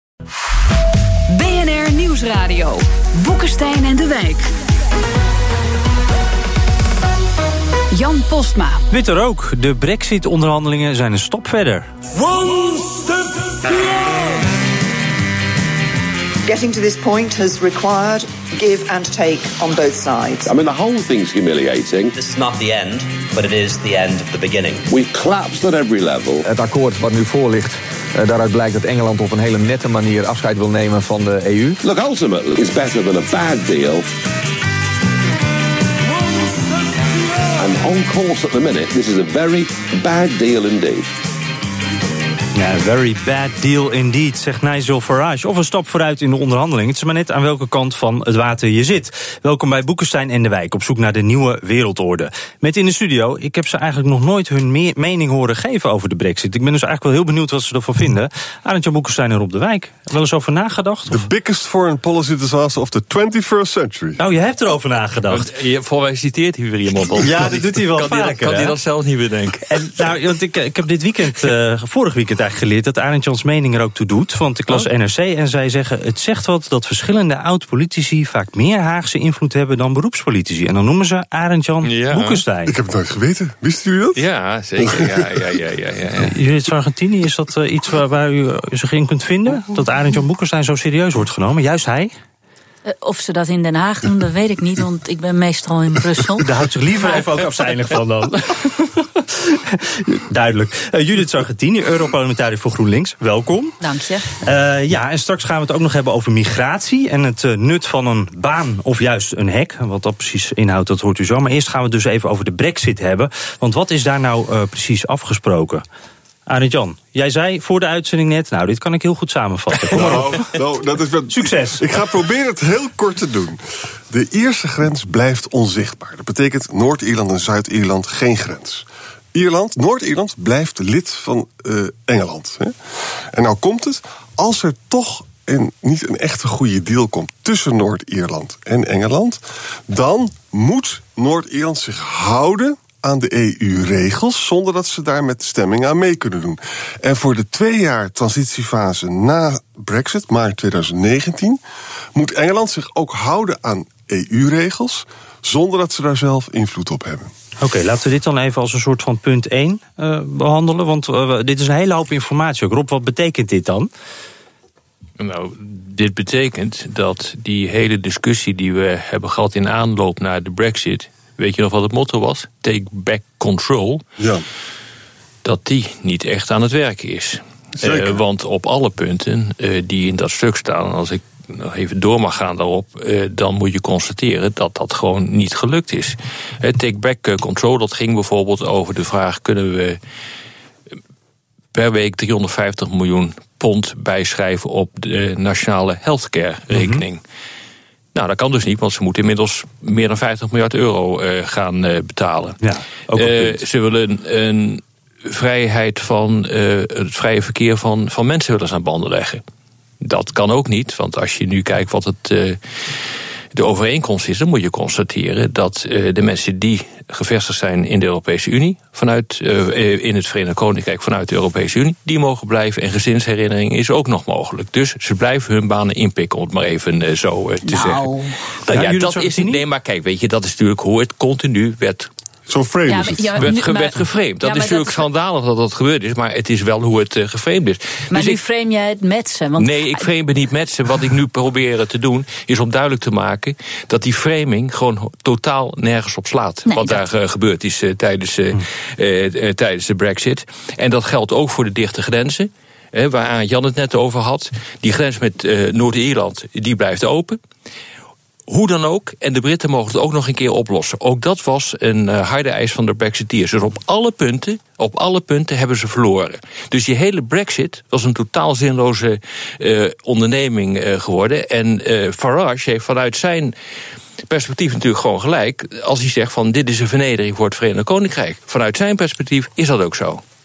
BNR Nieuwsradio. Boekenstein en de Wijk. Jan Postma. Witte rook. De brexit-onderhandelingen zijn een stap verder. One step beyond. Getting to this point has required give and take on both sides. I mean, the whole thing's humiliating. This is not the end, but it is the end of the beginning. We've collapsed at every level. Het akkoord wat nu voor ligt, uh, daaruit blijkt dat Engeland op een hele nette manier afscheid wil nemen van de EU. Look, ultimately, it's better than a bad deal. On course at the minute, this is a very bad deal indeed. Ja, very bad deal indeed, zegt Nigel Farage. Of een stap vooruit in de onderhandeling. Het is maar net aan welke kant van het water je zit. Welkom bij Boekenstein en de Wijk, op zoek naar de nieuwe wereldorde. Met in de studio, ik heb ze eigenlijk nog nooit hun mening horen geven over de brexit. Ik ben dus eigenlijk wel heel benieuwd wat ze ervan vinden. Arendtje Boekenstein en Rob de Wijk. Wel eens over nagedacht? The biggest foreign policy disaster of the 21st century. Nou, je hebt erover nagedacht. Voor mij citeert hij weer iemand op. Ja, dat doet hij wel kan vaker. Die, kan hij dat zelf niet bedenken? En, nou, want ik, ik heb dit weekend, uh, vorig weekend eigenlijk geleerd... dat Arend Jans mening er ook toe doet. Want ik las Oh. NRC en zij zeggen... het zegt wat dat verschillende oud-politici... vaak meer Haagse invloed hebben dan beroepspolitici. En dan noemen ze Arend Jan Ja. Boekenstein. Ik heb het nooit geweten. Wisten jullie dat? Ja, zeker. Ja, ja, ja, ja, ja, ja. Judith Argentini, is dat eh, iets waar, waar u zich in kunt vinden? Dat Arend Jan Boekenstein zo serieus wordt genomen? Juist hij? Eh, Of ze dat in Den Haag doen, dat weet ik niet, want ik ben meestal in Brussel. Daar houdt zich liever even ook afzijdig van dan. Duidelijk. Eh, Judith Sargentini, Europarlementariër voor GroenLinks. Welkom. Dank je. Eh, ja, en straks gaan we het ook nog hebben over migratie en het eh, nut van een baan of juist een hek. Wat dat precies inhoudt, dat hoort u zo. Maar eerst gaan we het dus even over de brexit hebben. Want wat is daar nou eh, precies afgesproken? Arend Jan, jij zei voor de uitzending net... nou, dit kan ik heel goed samenvatten. Kom maar op. Nou, nou, dat is wat... Succes. Ik ga proberen het heel kort te doen. De eerste grens blijft onzichtbaar. Dat betekent Noord-Ierland en Zuid-Ierland geen grens. Ierland, Noord-Ierland blijft lid van eh, Engeland. Hè? En nou komt het, als er toch niet een echte goede deal komt tussen Noord-Ierland en Engeland, dan moet Noord-Ierland zich houden aan de EU-regels, zonder dat ze daar met stemming aan mee kunnen doen. En voor de twee jaar transitiefase na Brexit, maart 2019, moet Engeland zich ook houden aan EU-regels, zonder dat ze daar zelf invloed op hebben. Oké, laten we dit dan even als een soort van punt 1 eh, behandelen. Want eh, dit is een hele hoop informatie ook. Rob, wat betekent dit dan? Nou, dit betekent dat die hele discussie die we hebben gehad in aanloop naar de Brexit. Weet je nog wat het motto was? Take back control. Ja. Dat die niet echt aan het werken is. Zeker. Eh, want op alle punten eh, die in dat stuk staan, als ik nog even door mag gaan daarop, eh, dan moet je constateren dat dat gewoon niet gelukt is. Eh, take back eh, control, dat ging bijvoorbeeld over de vraag: kunnen we per week 350 miljoen pond bijschrijven op de nationale healthcare rekening? Nou, dat kan dus niet, want ze moeten inmiddels meer dan 50 miljard euro eh, gaan eh, betalen. Ja, ook Eh, punt. ze willen een, een vrijheid van eh, het vrije verkeer van, van mensen willen ze aan banden leggen. Dat kan ook niet, want als je nu kijkt wat het, eh, de overeenkomst is, dan moet je constateren dat eh, de mensen die gevestigd zijn in de Europese Unie, vanuit, eh, in het Verenigd Koninkrijk vanuit de Europese Unie, die mogen blijven. En gezinsherinnering is ook nog mogelijk. Dus ze blijven hun banen inpikken, om het maar even zo te Nou. zeggen. Nou, Ja, dat is Sargentini? Nee, maar kijk, weet je, dat is natuurlijk hoe het continu werd Zo'n frame Ja, is het. ja, werd, ge- geframed. Dat Ja, is natuurlijk dat- schandalig dat dat gebeurd is, maar het is wel hoe het eh, geframed is. Maar Dus nu ik- frame jij het met ze. Want Nee, ik frame het niet met ze. Wat ik nu probeer te doen, is om duidelijk te maken dat die framing gewoon totaal nergens op slaat. Nee, wat dat- daar eh, gebeurd is eh, tijdens, eh, tijdens de Brexit. En dat geldt ook voor de dichte grenzen. Hè, waar Jan het net over had. Die grens met eh, Noord-Ierland, die blijft open. Hoe dan ook, en de Britten mogen het ook nog een keer oplossen. Ook dat was een eh, harde eis van de Brexiteers. Dus op alle punten, op alle punten hebben ze verloren. Dus die hele Brexit was een totaal zinloze eh, onderneming eh, geworden. En Farage heeft vanuit zijn perspectief natuurlijk gewoon gelijk. Als hij zegt van dit is een vernedering voor het Verenigd Koninkrijk. Vanuit zijn perspectief is dat ook zo.